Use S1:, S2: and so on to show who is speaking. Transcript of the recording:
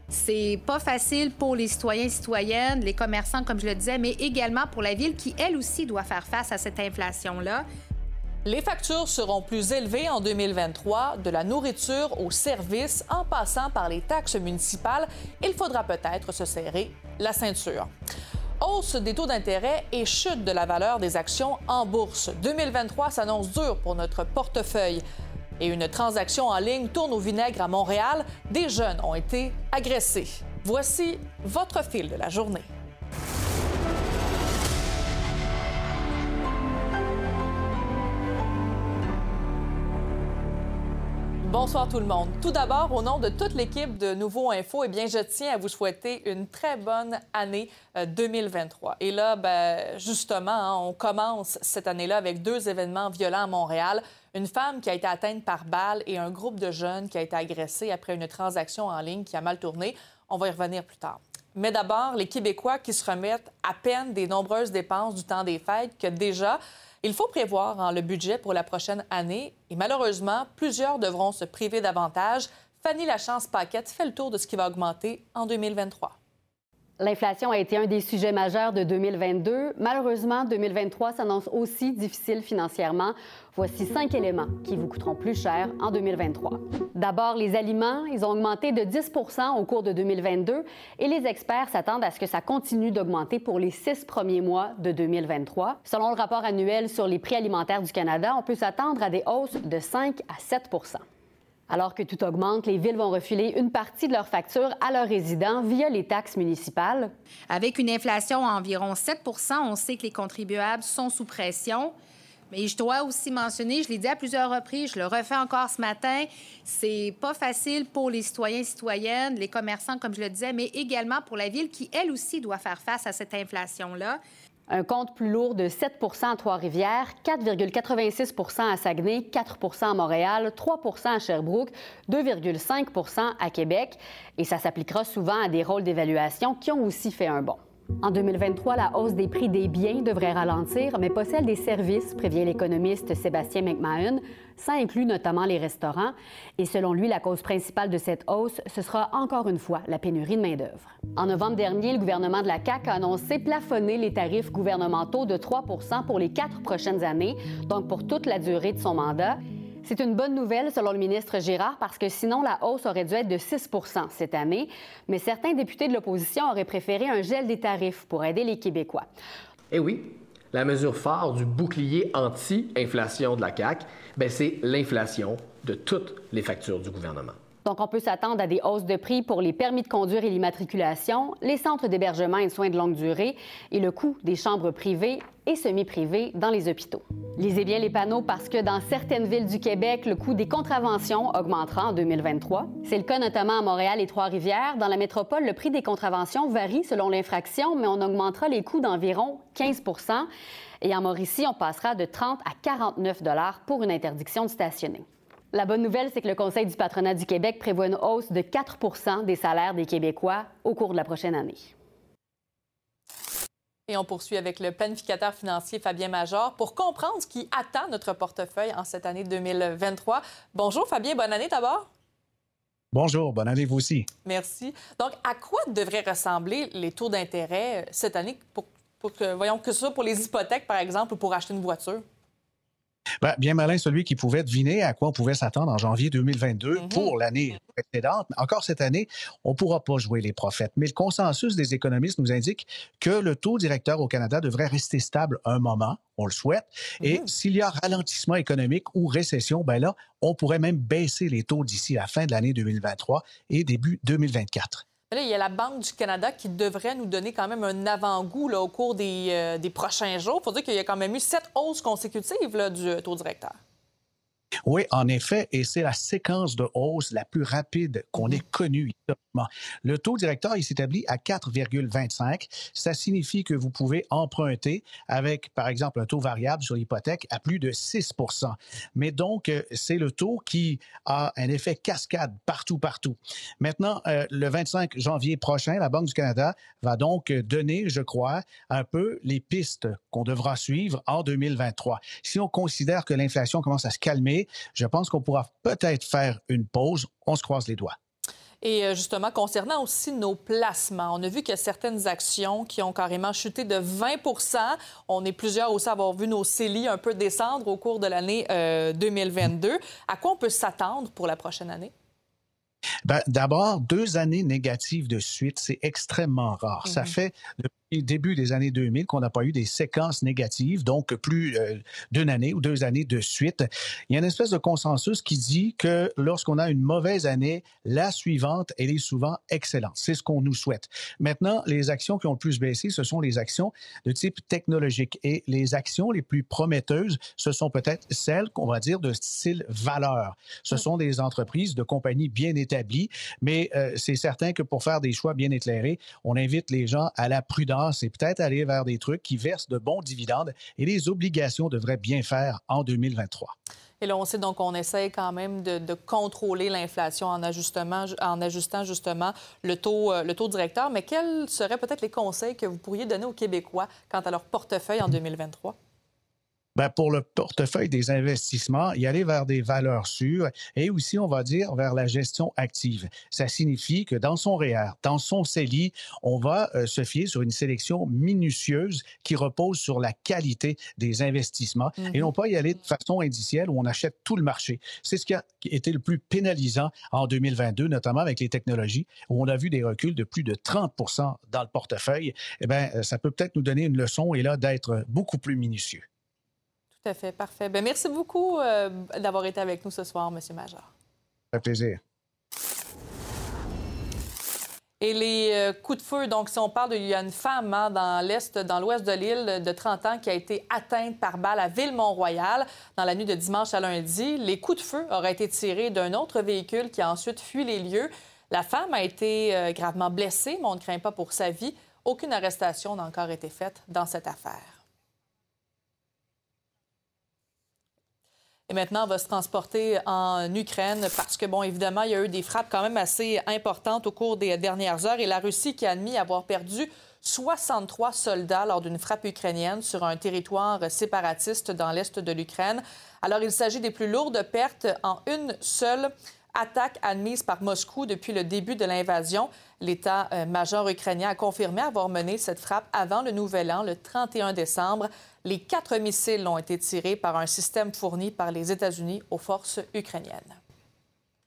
S1: C'est pas facile pour les citoyens et citoyennes, les commerçants, comme je le disais, mais également pour la ville qui, elle aussi, doit faire face à cette inflation-là.
S2: Les factures seront plus élevées en 2023, de la nourriture aux services, en passant par les taxes municipales. Il faudra peut-être se serrer la ceinture. Hausse des taux d'intérêt et chute de la valeur des actions en bourse. 2023 s'annonce dur pour notre portefeuille et une transaction en ligne tourne au vinaigre à Montréal. Des jeunes ont été agressés. Voici votre fil de la journée. Bonsoir tout le monde. Tout d'abord, au nom de toute l'équipe de Nouveau Info, eh bien, je tiens à vous souhaiter une très bonne année 2023. Euh, et là, ben, justement, hein, on commence cette année-là avec deux événements violents à Montréal. Une femme qui a été atteinte par balle et un groupe de jeunes qui a été agressé après une transaction en ligne qui a mal tourné. On va y revenir plus tard. Mais d'abord, les Québécois qui se remettent à peine des nombreuses dépenses du temps des fêtes que déjà, il faut prévoir hein, le budget pour la prochaine année et malheureusement, plusieurs devront se priver davantage. Fanny Lachance-Paquette fait le tour de ce qui va augmenter en 2023.
S3: L'inflation a été un des sujets majeurs de 2022. Malheureusement, 2023 s'annonce aussi difficile financièrement. Voici cinq éléments qui vous coûteront plus cher en 2023. D'abord, les aliments, ils ont augmenté de 10% au cours de 2022 et les experts s'attendent à ce que ça continue d'augmenter pour les six premiers mois de 2023. Selon le rapport annuel sur les prix alimentaires du Canada, on peut s'attendre à des hausses de 5 à 7 alors que tout augmente, les villes vont refiler une partie de leurs factures à leurs résidents via les taxes municipales.
S1: Avec une inflation à environ 7 on sait que les contribuables sont sous pression. Mais je dois aussi mentionner, je l'ai dit à plusieurs reprises, je le refais encore ce matin, c'est pas facile pour les citoyens et citoyennes, les commerçants, comme je le disais, mais également pour la ville qui, elle aussi, doit faire face à cette inflation-là.
S3: Un compte plus lourd de 7% à Trois-Rivières, 4,86% à Saguenay, 4% à Montréal, 3% à Sherbrooke, 2,5% à Québec. Et ça s'appliquera souvent à des rôles d'évaluation qui ont aussi fait un bond. En 2023, la hausse des prix des biens devrait ralentir, mais pas celle des services, prévient l'économiste Sébastien McMahon. Ça inclut notamment les restaurants. Et selon lui, la cause principale de cette hausse, ce sera encore une fois la pénurie de main-d'œuvre. En novembre dernier, le gouvernement de la CAQ a annoncé plafonner les tarifs gouvernementaux de 3 pour les quatre prochaines années, donc pour toute la durée de son mandat. C'est une bonne nouvelle, selon le ministre Girard, parce que sinon, la hausse aurait dû être de 6% cette année. Mais certains députés de l'opposition auraient préféré un gel des tarifs pour aider les Québécois.
S4: Eh oui, la mesure phare du bouclier anti-inflation de la CAQ, ben c'est l'inflation de toutes les factures du gouvernement.
S3: Donc, on peut s'attendre à des hausses de prix pour les permis de conduire et l'immatriculation, les centres d'hébergement et de soins de longue durée et le coût des chambres privées et semi-privées dans les hôpitaux. Lisez bien les panneaux parce que dans certaines villes du Québec, le coût des contraventions augmentera en 2023. C'est le cas notamment à Montréal et Trois-Rivières. Dans la métropole, le prix des contraventions varie selon l'infraction, mais on augmentera les coûts d'environ 15 et en Mauricie, on passera de 30 à 49 dollars pour une interdiction de stationner. La bonne nouvelle, c'est que le Conseil du patronat du Québec prévoit une hausse de 4 des salaires des Québécois au cours de la prochaine année.
S2: Et on poursuit avec le planificateur financier Fabien Major pour comprendre ce qui attend notre portefeuille en cette année 2023. Bonjour Fabien, bonne année d'abord.
S5: Bonjour, bonne année vous aussi.
S2: Merci. Donc, à quoi devraient ressembler les taux d'intérêt euh, cette année pour, que, voyons que ce soit pour les hypothèques, par exemple, ou pour acheter une voiture?
S5: Ben, bien malin celui qui pouvait deviner à quoi on pouvait s'attendre en janvier 2022 mhm. pour l'année précédente. Encore cette année, on ne pourra pas jouer les prophètes. Mais le consensus des économistes nous indique que le taux directeur au Canada devrait rester stable un moment, on le souhaite. Et mhm. s'il y a ralentissement économique ou récession, ben là, on pourrait même baisser les taux d'ici la fin de l'année 2023 et début 2024
S2: il y a la Banque du Canada qui devrait nous donner quand même un avant-goût au cours des, euh, prochains jours. Il faut dire qu'il y a quand même eu sept hausses consécutives du taux directeur.
S5: Oui, en effet, et c'est la séquence de hausse la plus rapide qu'on ait connue historiquement. Le taux directeur, il s'établit à 4,25. Ça signifie que vous pouvez emprunter avec, par exemple, un taux variable sur l'hypothèque à plus de 6% Mais donc, euh, c'est le taux qui a un effet cascade partout, partout. Maintenant, euh, le 25 janvier prochain, la Banque du Canada va donc donner, je crois, un peu les pistes qu'on devra suivre en 2023. Si on considère que l'inflation commence à se calmer, je pense qu'on pourra peut-être faire une pause. On se croise les doigts.
S2: Et euh, justement, concernant aussi nos placements, on a vu qu'il y a certaines actions qui ont carrément chuté de 20 On est plusieurs aussi à avoir vu nos CELI un peu descendre au cours de l'année 2022. Euh, à quoi on peut s'attendre pour la prochaine année?
S5: Ben, D'abord, deux années négatives de suite, c'est extrêmement rare. Ça mhm. fait début des années 2000 qu'on n'a pas eu des séquences négatives, donc plus euh, d'une année ou deux années de suite. Il y a une espèce de consensus qui dit que lorsqu'on a une mauvaise année, la suivante, elle est souvent excellente. C'est ce qu'on nous souhaite. Maintenant, les actions qui ont le plus baissé, ce sont les actions de type technologique. Et les actions les plus prometteuses, ce sont peut-être celles qu'on va dire de style valeur. Ce sont des entreprises de compagnies bien établies, mais euh, c'est certain que pour faire des choix bien éclairés, on invite les gens à la prudence c'est peut-être aller vers des trucs qui versent de bons dividendes et les obligations devraient bien faire en 2023.
S2: Et là, on sait donc qu'on essaie quand même de, contrôler l'inflation en, ajustant justement euh, le taux directeur. Mais quels seraient peut-être les conseils que vous pourriez donner aux Québécois quant à leur portefeuille en 2023?
S5: Ben, pour le portefeuille des investissements, y aller vers des valeurs sûres et aussi, on va dire, vers la gestion active. Ça signifie que dans son REER, dans son CELI, on va euh, se fier sur une sélection minutieuse qui repose sur la qualité des investissements et non pas y aller de façon indicielle où on achète tout le marché. C'est ce qui a été le plus pénalisant en 2022, notamment avec les technologies, où on a vu des reculs de plus de 30% dans le portefeuille. Eh bien, ça peut peut-être nous donner une leçon et là d'être beaucoup plus minutieux.
S2: Tout à fait, parfait. Bien, merci beaucoup euh, d'avoir été avec nous ce soir, M. Major.
S5: Un plaisir.
S2: Et les euh, coups de feu, donc si on parle, il y a une femme hein, dans l'est, dans l'ouest de l'île de 30 ans qui a été atteinte par balle à Ville-Mont-Royal dans la nuit de dimanche à lundi. Les coups de feu auraient été tirés d'un autre véhicule qui a ensuite fui les lieux. La femme a été euh, gravement blessée, mais on ne craint pas pour sa vie. Aucune arrestation n'a encore été faite dans cette affaire. Et maintenant, on va se transporter en Ukraine parce que, bon, évidemment, il y a eu des frappes quand même assez importantes au cours des dernières heures et la Russie qui a admis avoir perdu 63 soldats lors d'une frappe ukrainienne sur un territoire séparatiste dans l'est de l'Ukraine. Alors, il s'agit des plus lourdes pertes en une seule attaque admise par Moscou depuis le début de l'invasion. L'état-major ukrainien a confirmé avoir mené cette frappe avant le Nouvel An, le 31 décembre. Les quatre missiles ont été tirés par un système fourni par les États-Unis aux forces ukrainiennes.